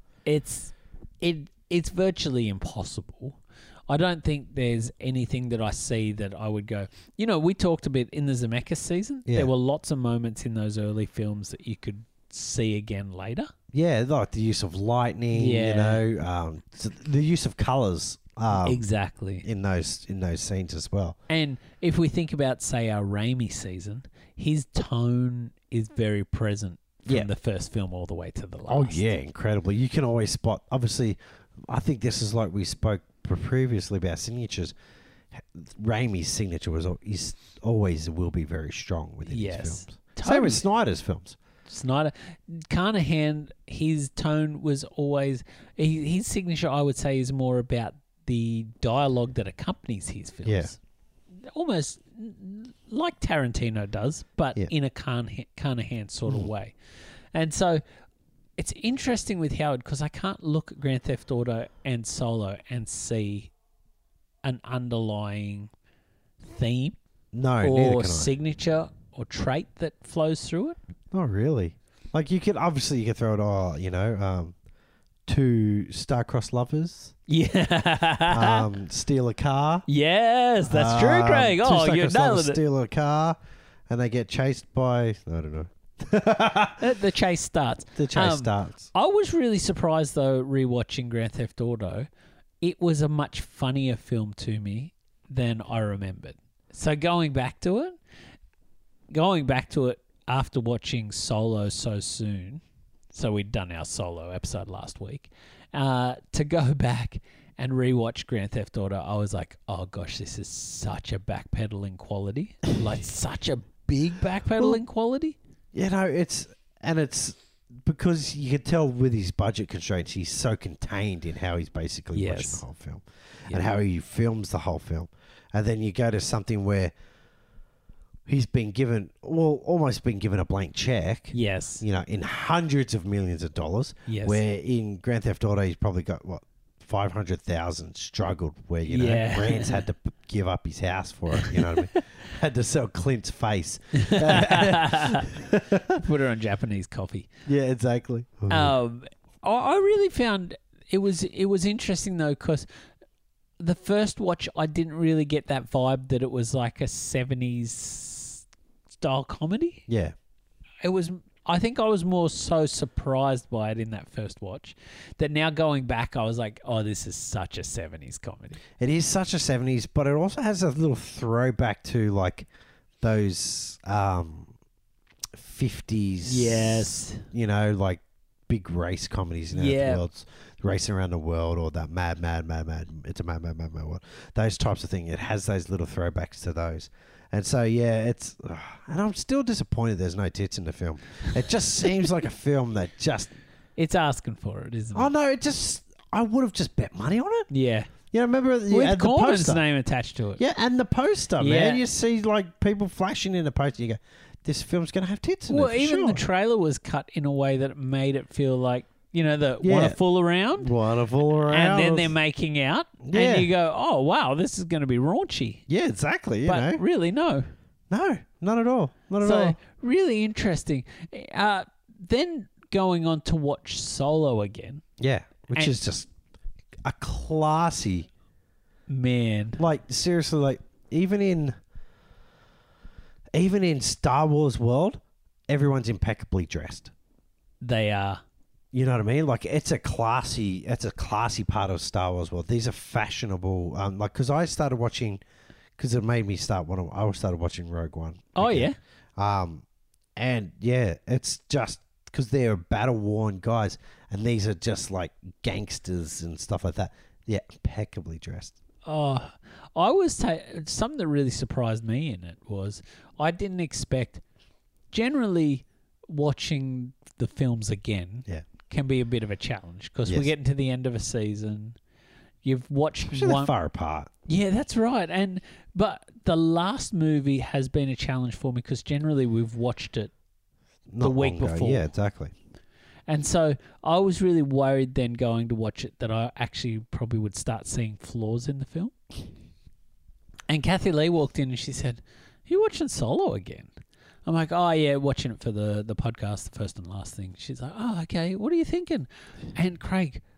it's it it's virtually impossible. I don't think there's anything that I see that I would go. You know, we talked a bit in the Zemeckis season. Yeah. There were lots of moments in those early films that you could see again later. Yeah, like the use of lightning, Yeah. you know, um, s- the use of colors um, Exactly. in those in those scenes as well. And if we think about, say, our Raimi season, his tone is very present from Yeah. the first film all the way to the last. Oh yeah, incredibly. You can always spot. Obviously, I think this is like we spoke pre- previously about signatures. H- Raimi's signature was al- is always will be very strong within his Yes. films. Same Totally. with Snyder's films. Snyder, Carnahan, his tone was always he, his signature. I would say is more about the dialogue that accompanies his films. almost like Tarantino does, but Yeah. Mm. in a Carnahan, Carnahan sort of way. And so it's interesting with Howard because I can't look at Grand Theft Auto and Solo and see an underlying theme No, neither or can I. signature or trait that flows through it. Not really. Like you could obviously you could throw it all, you know, um, two star-crossed lovers, Yeah. um, steal a car. yes, that's um, true, Craig. two Oh, you're star-crossed lovers nailing it. Steal a car, and they get chased by I don't know. Uh, The chase starts. The chase Um, starts. I was really surprised though rewatching Grand Theft Auto. It was a much funnier film to me than I remembered. So going back to it, going back to it after watching Solo so soon, so we'd done our Solo episode last week, uh, to go back and rewatch Grand Theft Auto, I was like, oh gosh, this is such a backpedaling quality, like such a big backpedaling quality. You know, it's and it's because you could tell with his budget constraints, he's so contained in how he's basically watching Yes. the whole film Yeah. and how he films the whole film, and then you go to something where he's been given, well, almost been given a blank check. Yes. you know, in hundreds of millions of dollars. Yes. Where in Grand Theft Auto, he's probably got what five hundred thousand struggled. Where you know, Yeah. Grant's had to p- give up his house for it. You know, what I mean? had to sell Clint's face. yeah, Put her on Japanese coffee. exactly. Um, I, I really found it was it was interesting though because the first watch I didn't really get that vibe that it was like a seventies style comedy. yeah, It was I think I was more so surprised by it in that first watch that now going back, I was like, oh, this is such a 70s comedy. It is such a 70s, but it also has a little throwback to like those um, 50s. You know, like big race comedies in Yeah. the world, racing around the world or that mad, mad, mad, mad. It's a mad, mad, mad, mad world. Those types of thing. It has those little throwbacks to those. And so, yeah, it's. ugh, and I'm still disappointed there's no tits in the film. It just seems like a film that just. It's asking for it, isn't it? Oh, no, it just. I would have just bet money on it. yeah. You know, remember yeah, With at the Corman's poster. name attached to it. Yeah, and the poster, Yeah. man. You see like people flashing in the poster. You go, this film's gonna have tits in Well, it. for even sure. the trailer was cut in a way that made it feel like, you know, the Yeah. want to fool around. Wonderful and around. then they're making out, Yeah. and you go, "Oh wow, this is going to be raunchy," yeah, exactly. You but know, really no. no, not at all, not at So all. really interesting. Uh, then going on to watch Solo again, Yeah, which and- is just a classy, man. like seriously, like even in even in Star Wars world, everyone's impeccably dressed. They are You know what I mean? Like it's a classy, it's a classy part of Star Wars world. These are fashionable, um, like because I started watching, because it made me start. One, of- I started watching Rogue One. Oh, again. um, and yeah, it's just because they're battle worn guys, and these are just like gangsters and stuff like that. Yeah, impeccably dressed. Oh, I was ta- something that really surprised me in it was I didn't expect. Generally, watching the films again Yeah. can be a bit of a challenge because we're Yes. getting to the end of a season. You've watched Especially one. they're far apart. Yeah, that's right. And but the last movie has been a challenge for me because generally we've watched it, Not week long ago. before. Yeah, exactly. and so I was really worried then going to watch it that I actually probably would start seeing flaws in the film. And Kathy Lee walked in and she said, "Are you watching Solo again?" I'm like, "Oh yeah, watching it for the the podcast, the first and last thing." She's like, "Oh okay, what are you thinking?" And Craig,